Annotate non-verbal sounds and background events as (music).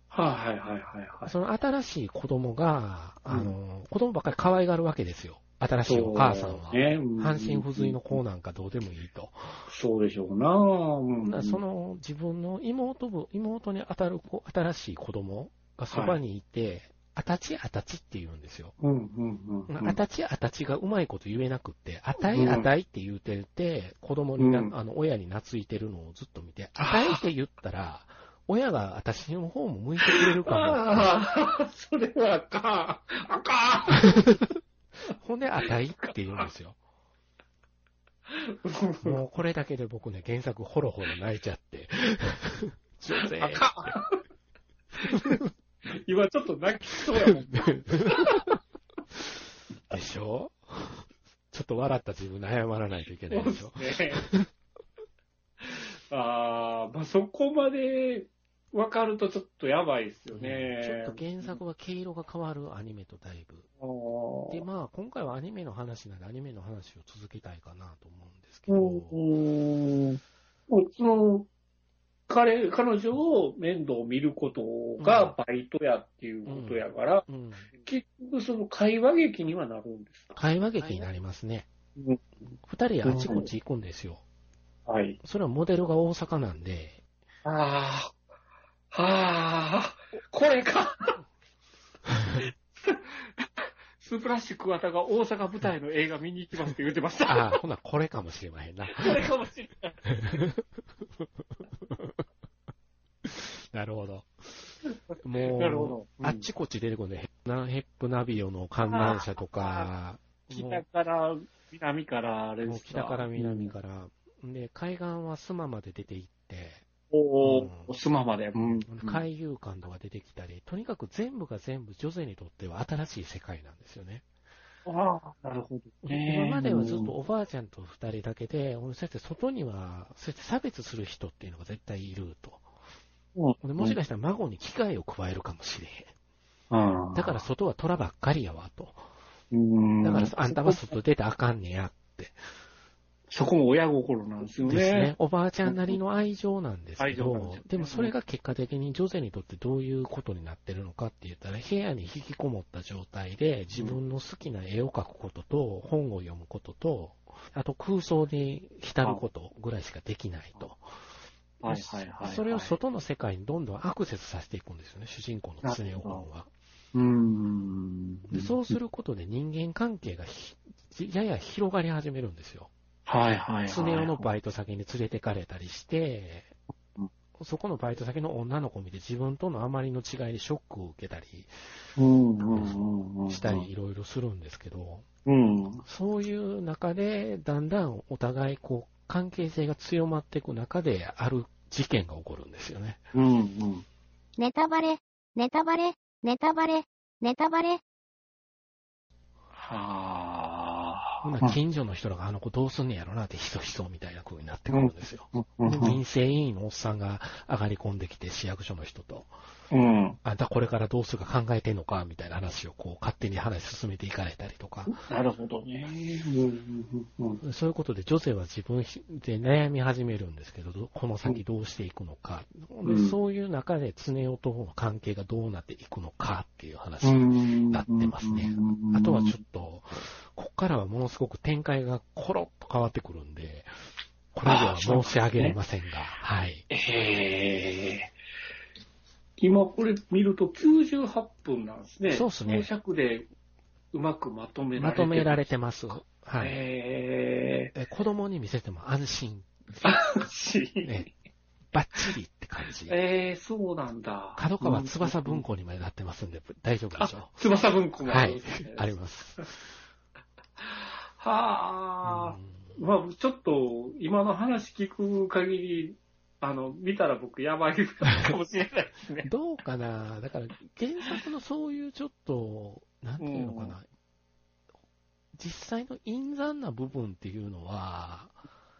はいはいはいはいはい。その新しい子供が、うんあの、子供ばっかり可愛がるわけですよ。新しいお母さんは。ね。半身不随の子ーナー。なんかどうでもいいと。そうでしょうなうん。その自分の妹分、妹に当たる子、新しい子供がそばにいて、あたちあたちって言うんですよ。うんうんうん。あたちあたちがうまいこと言えなくって、あたういんあたいって言うてて、子供にな、うんあの、親に懐いてるのをずっと見 (laughs) て、あたいって言ったら、親が私の方も向いてくれるかも。 (laughs) ああ、それはあかん。あかほんで、あたいって言うんです (laughs) よ。ん。もうこれだけで僕ね、原作ほろほろ泣いちゃって。女性あかん。今ちょっと泣きそうやもん。でしょちょっと笑った自分に謝らないといけないでしょ。ね。 (laughs) ああ、まあそこまで分かるとちょっとやばいですよね。ちょっと原作は毛色が変わるアニメとだいぶ。で、あまあ、今回はアニメの話なんで、アニメの話を続けたいかなと思うんですけーど、うん。もうその、彼、彼女を面倒を見ることがバイトやっていうことやから、うん。結局その会話劇にはなるんですか会話劇になりますねうん。二人あちこち行くんですよ。はい。それはモデルが大阪なん (laughs) で、ああ、ああ、これか。スプラッシュ桑田が大阪舞台の映画見に行きますって言ってました。ああ、ほな、これかもしれまへんな。 (laughs) それかもしれない。なるほど。もう、なるほどうんあっちこっち出てくるね。ナヘップナビオの観覧車とか、も北から、南から、あれうでもうすか北から南から。で、海岸は須磨まで出て行って、おうーんおすままで。うん。海遊館とか出てきたり、とにかく全部が全部、ジョゼにとっては新しい世界なんですよね。ああ、なるほどね。今まではずっとおばあちゃんと二人だけで、そうやって外には、そうやって差別する人っていうのが絶対いると。うん、でもしかしたら孫に危害を加えるかもしれへうんん。だから、外は虎ばっかりやわと。うんだからあんたは外出てあかんねやって。そこも親心なんですよですねね。。おばあちゃんなりの愛情なんですけ愛情なんですどよね、でもそれが結果的に女性にとってどういうことになってるのかって言ったら、部屋に引きこもった状態で自分の好きな絵を描くことと、本を読むことと、あと空想に浸ることぐらいしかできないと。はいはいはいはい。それを外の世界にどんどんアクセスさせていくんですよね、主人公の常雄君は。うん。でそうすることで人間関係がひやや広がり始めるんですよ。はいはいはい。スネ夫のバイト先に連れてかれたりしてうん、そこのバイト先の女の子を見て自分とのあまりの違いにショックを受けたりうんうんうんうん。したりい。ろいろするんですけど、うん。そういう中でだんだんお互いこう関係性が強まっていく中である事件が起こるんですよね。うんうん。ネタバレ、ネタバレ、ネタバレ、ネタバレ。はほなあ。近所の人らがあの子どうすんねやろなってひそひそみたいな風になってくるんですよ。うんで民生委員のおっさんが上がり込んできて市役所の人と。うん。あんたこれからどうするか考えてんのかみたいな話をこう勝手に話進めていかれたりとか、なるほどね。うんうんうんそういうことで女性は自分で悩み始めるんですけど、どこの先どうしていくのか、うんでそういう中で常夫との関係がどうなっていくのかっていう話、うん。なってますねあとはちょっと、こっからはものすごく展開がコロッと変わってくるんで、これ以上は申し上げれませんが、はい。ええ今これ見ると98分なんですね。そうっすねこの尺でうまくまとめらまれてとるめられてます。はい。ええ子供に見せても安心、ーしね、バッチリって感じ。えー、そうなんだ。角川翼文庫にまでなってますんで、大丈夫でしょ翼文庫う。もはあるんいですね。。あります。はあ、まあ、ちょっと、今の話聞く限り、あの、見たら僕、やばいかもしれないですうんね。どうかなだから、原作のそういうちょっと、なんていうのかな。実際の陰惨な部分っていうのは、